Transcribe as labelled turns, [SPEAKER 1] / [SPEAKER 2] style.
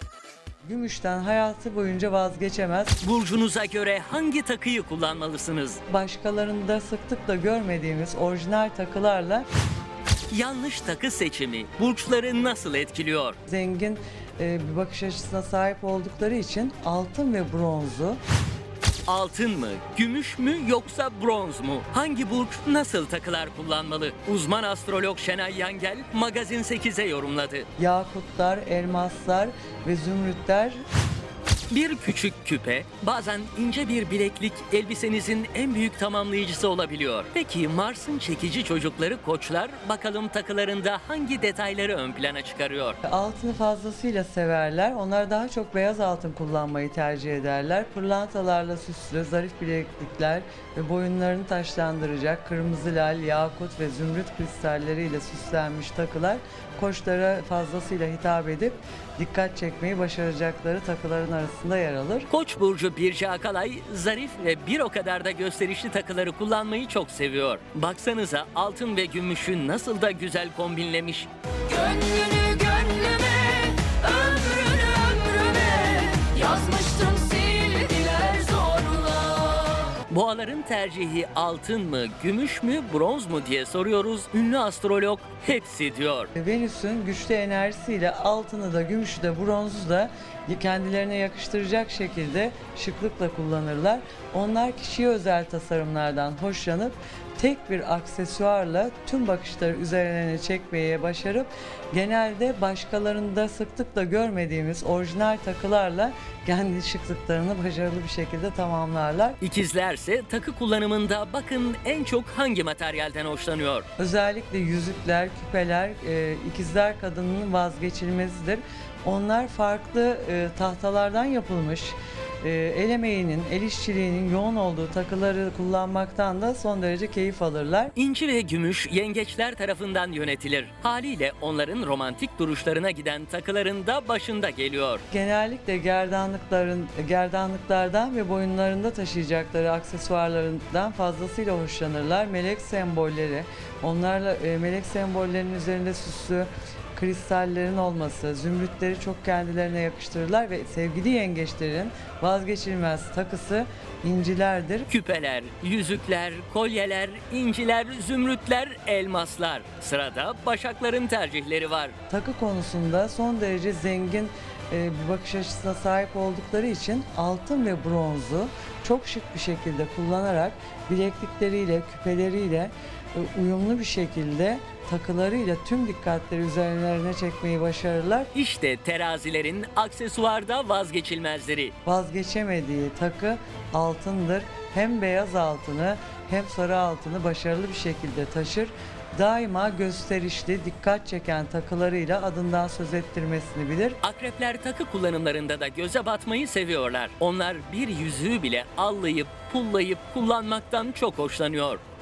[SPEAKER 1] Gümüşten hayatı boyunca vazgeçemez.
[SPEAKER 2] Burcunuza göre hangi takıyı kullanmalısınız?
[SPEAKER 1] Başkalarında sıklıkla görmediğimiz orijinal takılarla
[SPEAKER 2] Yanlış takı seçimi burçları nasıl etkiliyor?
[SPEAKER 1] zengin e, bir bakış açısına sahip oldukları için altın ve bronzu
[SPEAKER 2] Altın mı, gümüş mü yoksa bronz mu? Hangi burç nasıl takılar kullanmalı? Uzman astrolog Şenay Yangel Magazin 8'e yorumladı.
[SPEAKER 1] yakutlar, elmaslar ve zümrütler
[SPEAKER 2] Bir küçük küpe, bazen ince bir bileklik elbisenizin en büyük tamamlayıcısı olabiliyor. Peki Mars'ın çekici çocukları koçlar bakalım takılarında hangi detayları ön plana çıkarıyor?
[SPEAKER 1] altını fazlasıyla severler. Onlar daha çok beyaz altın kullanmayı tercih ederler. Pırlantalarla süslü, zarif bileklikler ve boyunlarını taşlandıracak kırmızı lal, yakut ve zümrüt kristalleriyle süslenmiş takılar koçlara fazlasıyla hitap edip dikkat çekmeyi başaracakları takıların arasında yer alır.
[SPEAKER 2] Koç burcu Birce Akalay zarif ve bir o kadar da gösterişli takıları kullanmayı çok seviyor. Baksanıza altın ve gümüşü nasıl da güzel kombinlemiş.
[SPEAKER 3] Gönlünü
[SPEAKER 2] Boğaların tercihi altın mı, gümüş mü, bronz mu diye soruyoruz. Ünlü astrolog hepsi diyor.
[SPEAKER 1] Venüs'ün güçlü enerjisiyle altını da gümüşü de bronzu da kendilerine yakıştıracak şekilde şıklıkla kullanırlar. Onlar kişiye özel tasarımlardan hoşlanıp tek bir aksesuarla tüm bakışları üzerine çekmeye başarıp genelde başkalarında sıklıkla görmediğimiz orijinal takılarla kendi şıklıklarını başarılı bir şekilde tamamlarlar.
[SPEAKER 2] İkizlerse takı kullanımında bakın en çok hangi materyalden hoşlanıyor?
[SPEAKER 1] Özellikle yüzükler, küpeler e, ikizler kadının vazgeçilmezidir. Onlar farklı e, tahtalardan yapılmış e, el emeğinin, el işçiliğinin yoğun olduğu takıları kullanmaktan da son derece keyif alırlar.
[SPEAKER 2] İnci ve gümüş yengeçler tarafından yönetilir. Haliyle onların romantik duruşlarına giden takıların da başında geliyor.
[SPEAKER 1] Genellikle gerdanlıkların gerdanlıklardan ve boyunlarında taşıyacakları aksesuarlarından fazlasıyla hoşlanırlar. Melek sembolleri, onlarla e, melek sembollerinin üzerinde süslü kristallerin olması, zümrütleri çok kendilerine yakıştırırlar ve sevgili yengeçlerin vazgeçilmez takısı incilerdir.
[SPEAKER 2] Küpeler, yüzükler, kolyeler, inciler, zümrütler, elmaslar. Sırada başakların tercihleri var.
[SPEAKER 1] Takı konusunda son derece zengin e, bir bakış açısına sahip oldukları için altın ve bronzu çok şık bir şekilde kullanarak bileklikleriyle, küpeleriyle e, uyumlu bir şekilde takılarıyla tüm dikkatleri üzerlerine çekmeyi başarırlar.
[SPEAKER 2] İşte terazilerin aksesuarda vazgeçilmezleri.
[SPEAKER 1] Vazgeçemediği takı altındır. Hem beyaz altını hem sarı altını başarılı bir şekilde taşır. Daima gösterişli, dikkat çeken takılarıyla adından söz ettirmesini bilir.
[SPEAKER 2] Akrepler takı kullanımlarında da göze batmayı seviyorlar. Onlar bir yüzüğü bile allayıp, pullayıp kullanmaktan çok hoşlanıyor.